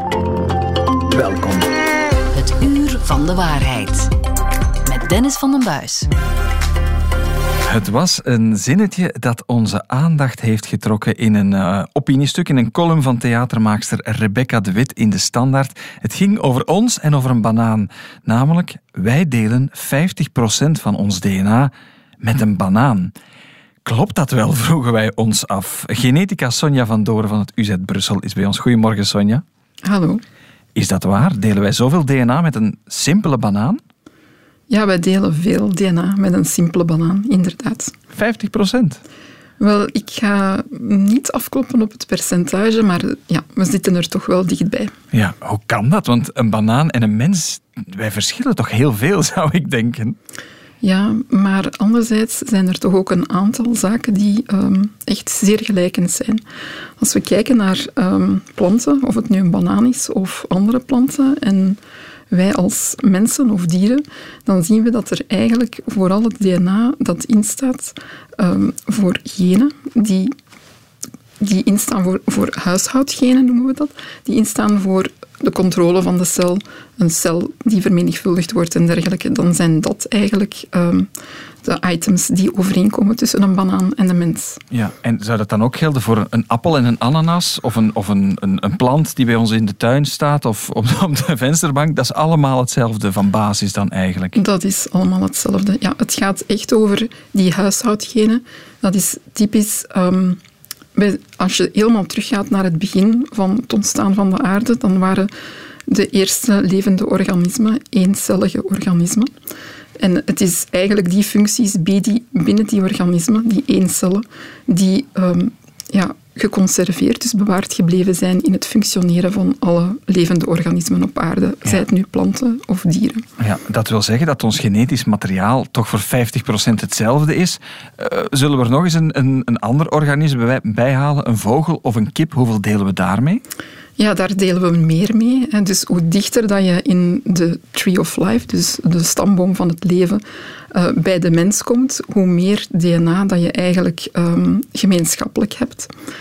Welkom. De Waarheid. Met Dennis van den Buis. Het was een zinnetje dat onze aandacht heeft getrokken in een uh, opiniestuk, in een column van theatermaakster Rebecca de Wit in de Standaard. Het ging over ons en over een banaan. Namelijk, wij delen 50% van ons DNA met een banaan. Klopt dat wel, vroegen wij ons af. Genetica Sonja van Doren van het UZ Brussel is bij ons. Goedemorgen, Sonja. Hallo. Is dat waar? Delen wij zoveel DNA met een simpele banaan? Ja, wij delen veel DNA met een simpele banaan, inderdaad. 50 procent? Wel, ik ga niet afkloppen op het percentage, maar ja, we zitten er toch wel dichtbij. Ja, hoe kan dat? Want een banaan en een mens, wij verschillen toch heel veel, zou ik denken. Ja, maar anderzijds zijn er toch ook een aantal zaken die um, echt zeer gelijkend zijn. Als we kijken naar um, planten, of het nu een banaan is of andere planten, en wij als mensen of dieren, dan zien we dat er eigenlijk vooral het DNA dat instaat um, voor genen die, die instaan voor, voor huishoudgenen, noemen we dat, die instaan voor de controle van de cel, een cel die vermenigvuldigd wordt en dergelijke, dan zijn dat eigenlijk um, de items die overeenkomen tussen een banaan en de mens. Ja, en zou dat dan ook gelden voor een appel en een ananas? Of een, of een, een, een plant die bij ons in de tuin staat of op, op de vensterbank? Dat is allemaal hetzelfde van basis dan eigenlijk? Dat is allemaal hetzelfde. Ja, het gaat echt over die huishoudgenen. Dat is typisch... Um, als je helemaal teruggaat naar het begin van het ontstaan van de aarde, dan waren de eerste levende organismen eencellige organismen. En het is eigenlijk die functies binnen die organismen, die eencellen, die um, ja, geconserveerd, dus bewaard gebleven zijn in het functioneren van alle levende organismen op aarde, ja. zij het nu planten of dieren. Ja, dat wil zeggen dat ons genetisch materiaal toch voor 50% hetzelfde is. Uh, zullen we er nog eens een, een, een ander organisme bijhalen, een vogel of een kip? Hoeveel delen we daarmee? Ja, daar delen we meer mee. Dus hoe dichter dat je in de tree of life, dus de stamboom van het leven, uh, bij de mens komt, hoe meer DNA dat je eigenlijk um, gemeenschappelijk hebt.